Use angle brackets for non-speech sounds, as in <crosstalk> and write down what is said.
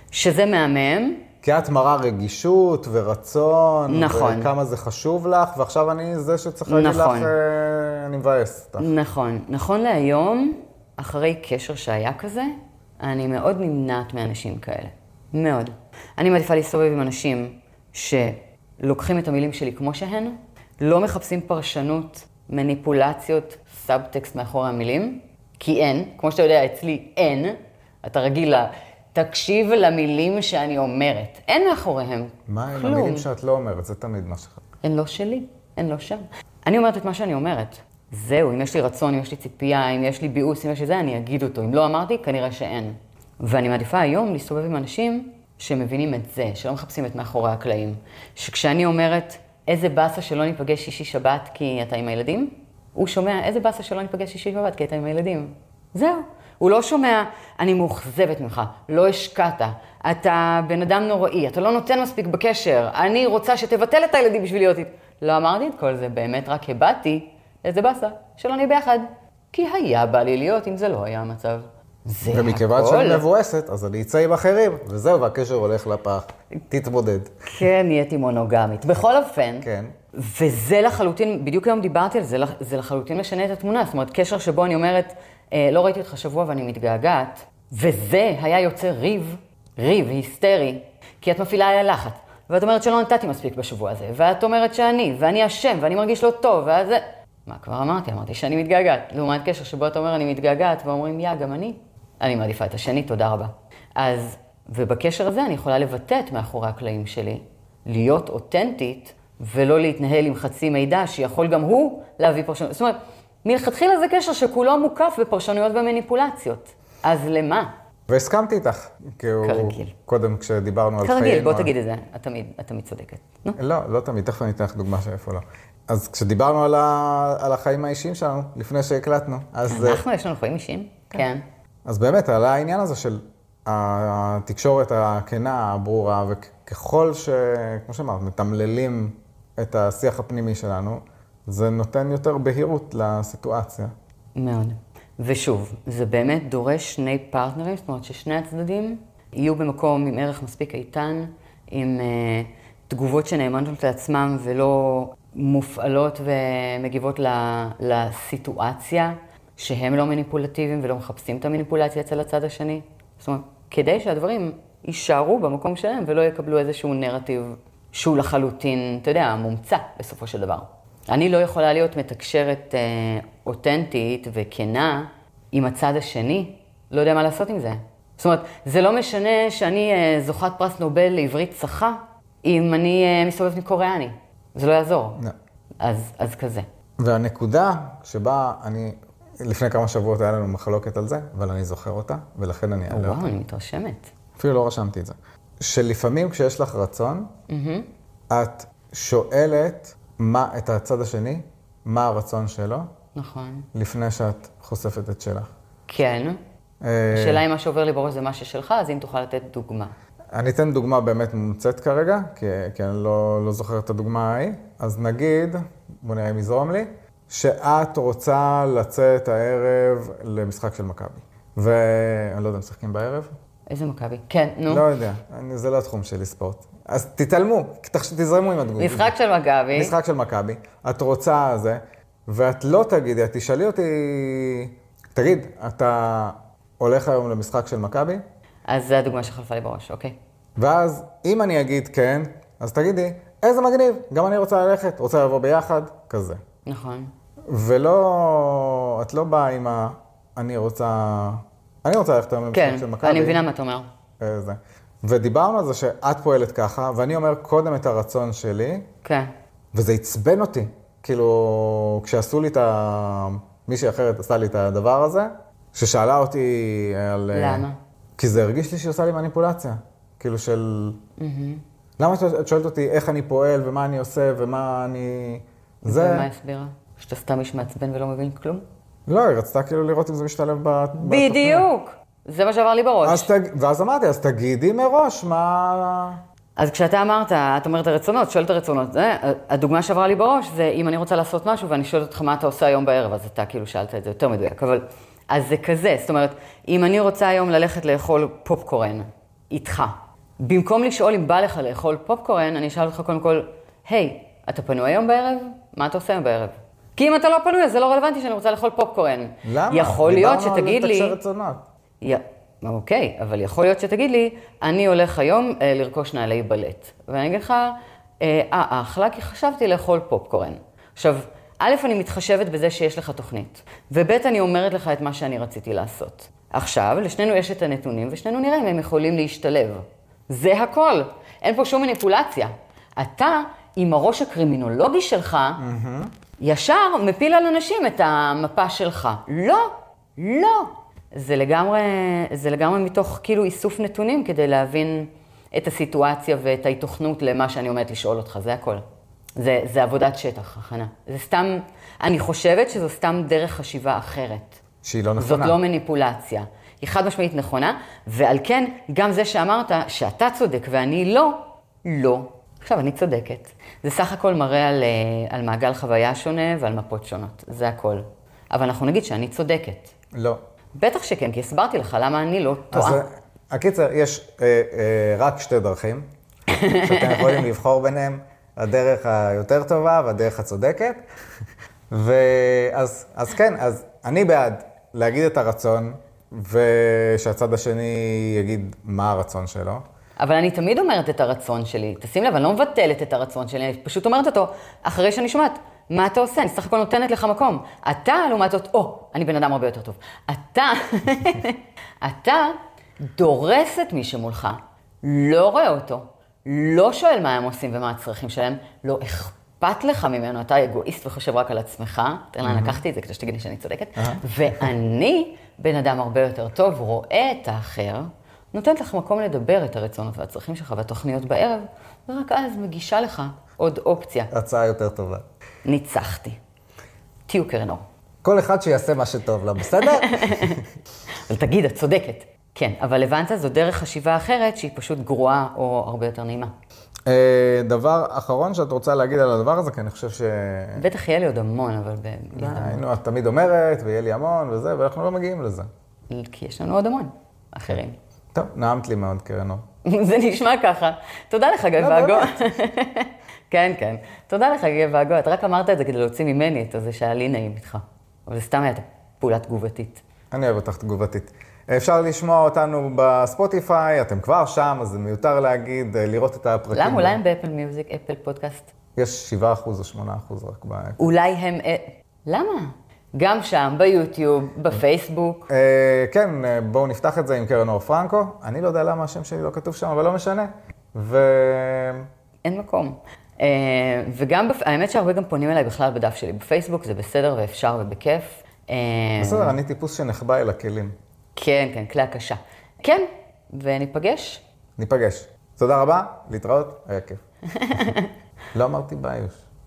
שזה מהמם, כי את מראה רגישות ורצון, נכון. וכמה זה חשוב לך, ועכשיו אני זה שצריך להגיד נכון. לך, אה, אני מבאס אותך. נכון. נכון להיום, אחרי קשר שהיה כזה, אני מאוד נמנעת מאנשים כאלה. מאוד. אני מעדיפה להסתובב עם אנשים שלוקחים את המילים שלי כמו שהן, לא מחפשים פרשנות, מניפולציות, סאבטקסט מאחורי המילים, כי אין. כמו שאתה יודע, אצלי אין. אתה רגיל ל... תקשיב למילים שאני אומרת. אין מאחוריהם מה עם כלום. המילים שאת לא אומרת? זה תמיד מה ש... הן לא שלי, הן לא שם. אני אומרת את מה שאני אומרת. זהו, אם יש לי רצון, אם יש לי ציפייה, אם יש לי ביאוס, אם יש לי זה, אני אגיד אותו. אם לא אמרתי, כנראה שאין. ואני מעדיפה היום להסתובב עם אנשים שמבינים את זה, שלא מחפשים את מאחורי הקלעים. שכשאני אומרת, איזה באסה שלא ניפגש שישי-שבת כי אתה עם הילדים, הוא שומע, איזה באסה שלא ניפגש שישי-שבת כי אתה עם הילדים. זהו. הוא לא שומע, אני מאוכזבת ממך, לא השקעת, אתה בן אדם נוראי, אתה לא נותן מספיק בקשר, אני רוצה שתבטל את הילדים בשביל להיות איתי. לא אמרתי את כל זה, באמת רק הבעתי איזה באסה, שלא נהיה ביחד. כי היה בא לי להיות אם זה לא היה המצב. זה ומכיוון הכל. שאני מבואסת, אז אני אצא עם אחרים, וזהו, והקשר הולך לפח. תתמודד. כן, נהייתי מונוגמית. בכל אופן, כן. וזה לחלוטין, בדיוק היום דיברתי על זה, לח- זה לחלוטין משנה את התמונה. זאת אומרת, קשר שבו אני אומרת, אה, לא ראיתי אותך שבוע ואני מתגעגעת, וזה היה יוצר ריב, ריב היסטרי, כי את מפעילה עליה לחץ, ואת אומרת שלא נתתי מספיק בשבוע הזה, ואת אומרת שאני, ואני אשם, ואני מרגיש לא טוב, ואז זה... מה כבר אמרתי? אמרתי שאני מתגעגעת. לעומת קשר שבו אתה אומר אני מתגעגעת, ואומרים, יא, גם אני. אני מעדיפה את השני, תודה רבה. אז, ובקשר הזה אני יכולה לבטא את מאחורי הקלעים שלי, להיות אותנטית ולא להתנהל עם חצי מידע שיכול גם הוא להביא פרשנות. זאת אומרת, מלכתחילה זה קשר שכולו מוקף בפרשנויות ומניפולציות. אז למה? והסכמתי איתך. כי הוא... כרגיל. קודם כשדיברנו על אה? חיינו. כרגיל, בוא על- תגיד את זה, את תמיד, את תמיד צודקת. נו, לא, לא תמיד, תכף אני אתן לך דוגמה שאיפה לא. אז כשדיברנו על, ה... על החיים האישיים שלנו, לפני שהקלטנו, אז, אה, אנחנו, יש לנו חיים אישיים? כן. אז באמת עלה העניין הזה של התקשורת הכנה, הברורה, וככל ש... כמו שאמרת, מתמללים את השיח הפנימי שלנו, זה נותן יותר בהירות לסיטואציה. מאוד. ושוב, זה באמת דורש שני פרטנרים, זאת אומרת ששני הצדדים יהיו במקום עם ערך מספיק איתן, עם אה, תגובות שנאמנות לעצמם ולא מופעלות ומגיבות ל, לסיטואציה, שהם לא מניפולטיביים ולא מחפשים את המניפולציה אצל הצד השני. זאת אומרת, כדי שהדברים יישארו במקום שלהם ולא יקבלו איזשהו נרטיב שהוא לחלוטין, אתה יודע, מומצא בסופו של דבר. אני לא יכולה להיות מתקשרת אה, אותנטית וכנה עם הצד השני, לא יודע מה לעשות עם זה. זאת אומרת, זה לא משנה שאני אה, זוכת פרס נובל לעברית צחה, אם אני אה, מסתובבת עם קוריאני. זה לא יעזור. לא. אז, אז כזה. והנקודה שבה אני, לפני כמה שבועות היה לנו מחלוקת על זה, אבל אני זוכר אותה, ולכן אני אעלה אותה. וואו, אני מתרשמת. אפילו לא רשמתי את זה. שלפעמים כשיש לך רצון, את שואלת מה, את הצד השני, מה הרצון שלו, נכון. לפני שאת חושפת את שלך. כן. אה, השאלה אם מה שעובר לי בראש זה מה ששלך, אז אם תוכל לתת דוגמה. אני אתן דוגמה באמת מומצאת כרגע, כי, כי אני לא, לא זוכר את הדוגמה ההיא. אז נגיד, בוא נראה אם יזרום לי, שאת רוצה לצאת הערב למשחק של מכבי. ואני לא יודע, משחקים בערב? איזה מכבי. כן, נו. לא יודע, אני, זה לא התחום שלי ספורט. אז תתעלמו, תחש- תזרמו עם התגובה. משחק של מכבי. משחק של מכבי, את רוצה זה, ואת לא תגידי, את תשאלי אותי, תגיד, אתה הולך היום למשחק של מכבי? אז זו הדוגמה שחלפה לי בראש, אוקיי. ואז, אם אני אגיד כן, אז תגידי, איזה מגניב, גם אני רוצה ללכת, רוצה לבוא ביחד, כזה. נכון. ולא, את לא באה עם ה... אני רוצה... אני רוצה ללכת היום למשחק כן, של מכבי. אני מבינה מה אתה אומר. אה, זה. ודיברנו על זה שאת פועלת ככה, ואני אומר קודם את הרצון שלי, כן. וזה עצבן אותי. כאילו, כשעשו לי את ה... מישהי אחרת עשה לי את הדבר הזה, ששאלה אותי על... אה, למה? כי זה הרגיש לי שהיא עושה לי מניפולציה. כאילו של... Mm-hmm. למה את- את שואלת אותי איך אני פועל, ומה אני עושה, ומה אני... זה... ומה הסבירה? שאתה סתם איש מעצבן ולא מבין כלום? לא, היא רצתה כאילו לראות אם זה משתלב ב... בתוכנית. בדיוק! זה מה שעבר לי בראש. אז תג... ואז אמרתי, אז תגידי מראש מה... אז כשאתה אמרת, את אומרת הרצונות, שואלת הרצונות, זה, הדוגמה שעברה לי בראש זה אם אני רוצה לעשות משהו ואני שואלת אותך מה אתה עושה היום בערב, אז אתה כאילו שאלת את זה יותר מדויק, אבל אז זה כזה, זאת אומרת, אם אני רוצה היום ללכת לאכול פופקורן איתך, במקום לשאול אם בא לך לאכול פופקורן, אני אשאל אותך קודם כל, היי, אתה פנוי היום בערב? מה אתה עושה היום בערב? כי אם אתה לא פנוי, אז זה לא רלוונטי שאני רוצה לאכול פופקורן. למה? יכול להיות שתגיד לי... דיברנו על לתקשר רצונות. י... אוקיי, אבל יכול להיות שתגיד לי, אני הולך היום אה, לרכוש נעלי בלט. ואני אגיד לך, אה, אה, אחלה, כי חשבתי לאכול פופקורן. עכשיו, א', אני מתחשבת בזה שיש לך תוכנית, וב', אני אומרת לך את מה שאני רציתי לעשות. עכשיו, לשנינו יש את הנתונים, ושנינו נראה אם הם יכולים להשתלב. זה הכל. אין פה שום מניפולציה. אתה, עם הראש הקרימינולוגי שלך, ישר מפיל על אנשים את המפה שלך. לא, לא. זה לגמרי, זה לגמרי מתוך כאילו איסוף נתונים כדי להבין את הסיטואציה ואת ההיתכנות למה שאני עומדת לשאול אותך, זה הכל. זה, זה עבודת שטח, הכנה. זה סתם, אני חושבת שזו סתם דרך חשיבה אחרת. שהיא לא זאת נכונה. לא מניפולציה. היא חד משמעית נכונה, ועל כן, גם זה שאמרת שאתה צודק ואני לא, לא. עכשיו, אני צודקת. זה סך הכל מראה על, אה, על מעגל חוויה שונה ועל מפות שונות, זה הכל. אבל אנחנו נגיד שאני צודקת. לא. בטח שכן, כי הסברתי לך למה אני לא טועה. אז אה, הקיצר, יש אה, אה, רק שתי דרכים, שאתם יכולים לבחור ביניהם, הדרך היותר טובה והדרך הצודקת. ואז אז כן, אז אני בעד להגיד את הרצון, ושהצד השני יגיד מה הרצון שלו. אבל אני תמיד אומרת את הרצון שלי. תשים לב, אני לא מבטלת את הרצון שלי, אני פשוט אומרת אותו אחרי שאני שומעת. מה אתה עושה? אני סך הכל נותנת לך מקום. אתה, לעומת זאת, או, אני בן אדם הרבה יותר טוב. אתה, <laughs> אתה דורס את מי שמולך, לא רואה אותו, לא שואל מה הם עושים ומה הצרכים שלהם, לא אכפת לך ממנו, אתה אגואיסט וחושב רק על עצמך. תראה לאן לקחתי את זה כדי שתגיד לי שאני צודקת. ואני, בן אדם הרבה יותר טוב, רואה את האחר, נותנת לך מקום לדבר את הרצונות והצרכים שלך והתוכניות בערב, ורק אז מגישה לך עוד אופציה. הצעה יותר טובה. ניצחתי. תהיו קרנור. כל אחד שיעשה מה שטוב לו, בסדר? אבל תגיד, את צודקת. כן, אבל הבנת, זו דרך חשיבה אחרת שהיא פשוט גרועה או הרבה יותר נעימה. אה, דבר אחרון שאת רוצה להגיד על הדבר הזה, כי אני חושב ש... בטח יהיה לי עוד המון, אבל... ב- היינו, את תמיד אומרת, ויהיה לי המון וזה, ואנחנו לא מגיעים לזה. כי יש לנו עוד המון אחרים. <laughs> טוב, נעמת לי מאוד, קרנור. זה נשמע ככה. תודה לך, גיא לא, ואגו. <laughs> כן, כן. תודה לך, גיא ואגו. את רק אמרת את זה כדי להוציא ממני את הזה שהיה לי נעים איתך. אבל זה סתם הייתה פעולה תגובתית. אני אוהב אותך תגובתית. אפשר לשמוע אותנו בספוטיפיי, אתם כבר שם, אז זה מיותר להגיד, אה, לראות את הפרקים. למה? אולי הם באפל מיוזיק, אפל פודקאסט? יש 7% או 8% רק ב... אולי הם... אה, למה? גם שם, ביוטיוב, בפייסבוק. אה, כן, אה, בואו נפתח את זה עם קרן אור פרנקו. אני לא יודע למה השם שלי לא כתוב שם, אבל לא משנה. ו... אין מקום. אה, וגם, בפ... האמת שהרבה גם פונים אליי בכלל בדף שלי בפייסבוק, זה בסדר ואפשר ובכיף. אה, בסדר, אני טיפוס שנחבא אל הכלים. כן, כן, כלי הקשה. כן, וניפגש. ניפגש. תודה רבה, להתראות, היה כיף. לא אמרתי ביוש.